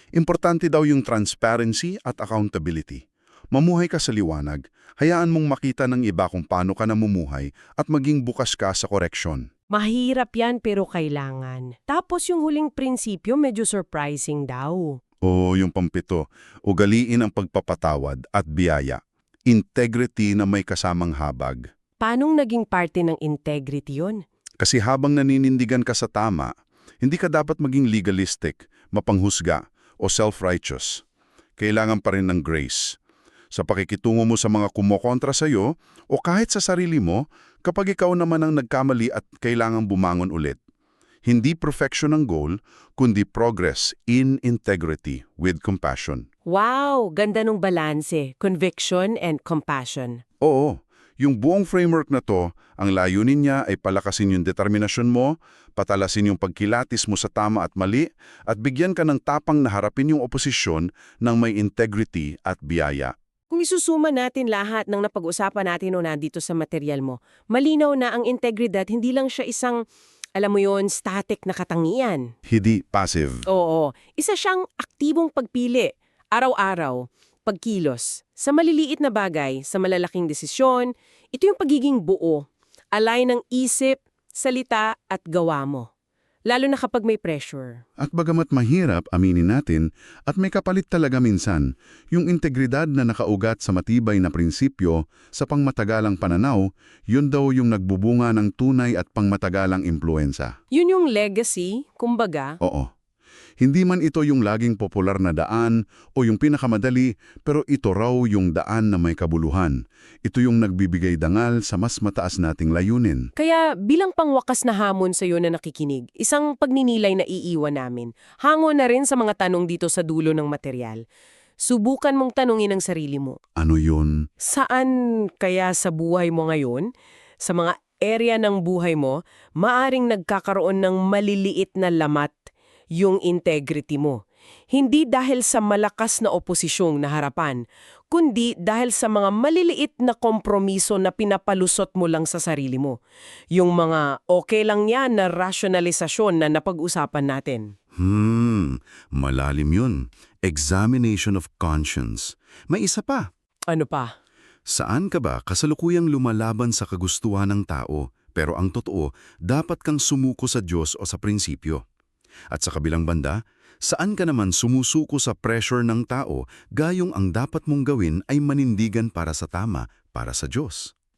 Importante daw yung transparency at accountability. Mamuhay ka sa liwanag, hayaan mong makita ng iba kung paano ka namumuhay at maging bukas ka sa koreksyon. Mahirap yan pero kailangan. Tapos yung huling prinsipyo medyo surprising daw. O yung pampito, ugaliin ang pagpapatawad at biyaya. Integrity na may kasamang habag. Paanong naging parte ng integrity yon? Kasi habang naninindigan ka sa tama, hindi ka dapat maging legalistic, mapanghusga, o self-righteous. Kailangan pa rin ng grace. sa pakikitungo mo sa mga kumokontra sa iyo o kahit sa sarili mo kapag ikaw naman ang nagkamali at kailangang bumangon ulit. Hindi perfection ang goal, kundi progress in integrity with compassion. Wow, ganda nung balanse, conviction and compassion. Oo, yung buong framework na to, ang layunin niya ay palakasin yung determinasyon mo, patalasin yung pagkilatis mo sa tama at mali, at bigyan ka ng tapang na harapin yung oposisyon ng may integrity at biyaya. Kung isusuma natin lahat ng napag-usapan natin o nandito sa material mo, malinaw na ang integridad hindi lang siya isang, alam mo yon static na katangian. Hindi passive. Oo, isa siyang aktibong pagpili, araw-araw, pagkilos. Sa maliliit na bagay, sa malalaking desisyon, ito yung pagiging buo, alay ng isip, salita at gawa mo. Lalo na kapag may pressure. At bagamat mahirap, aminin natin, at may kapalit talaga minsan, yung integridad na nakaugat sa matibay na prinsipyo sa pangmatagalang pananaw, yun daw yung nagbubunga ng tunay at pangmatagalang impluensa. Yun yung legacy, kumbaga. Oo. Hindi man ito yung laging popular na daan o yung pinakamadali, pero ito raw yung daan na may kabuluhan. Ito yung nagbibigay dangal sa mas mataas nating layunin. Kaya bilang pangwakas na hamon sa iyo na nakikinig, isang pagninilay na iiwan namin, hango na rin sa mga tanong dito sa dulo ng material. Subukan mong tanungin ang sarili mo, Ano yun? saan kaya sa buhay mo ngayon, sa mga area ng buhay mo, maaring nagkakaroon ng maliliit na lamat yung integrity mo. Hindi dahil sa malakas na oposisyong na harapan, kundi dahil sa mga maliliit na kompromiso na pinapalusot mo lang sa sarili mo. Yung mga okay lang yan na rationalisasyon na napag-usapan natin. Hmm, malalim yun. Examination of conscience. May isa pa. Ano pa? Saan ka ba kasalukuyang lumalaban sa kagustuhan ng tao, pero ang totoo, dapat kang sumuko sa Diyos o sa prinsipyo? At sa kabilang banda, saan ka naman sumusuko sa pressure ng tao, gayong ang dapat mong gawin ay manindigan para sa tama, para sa Diyos?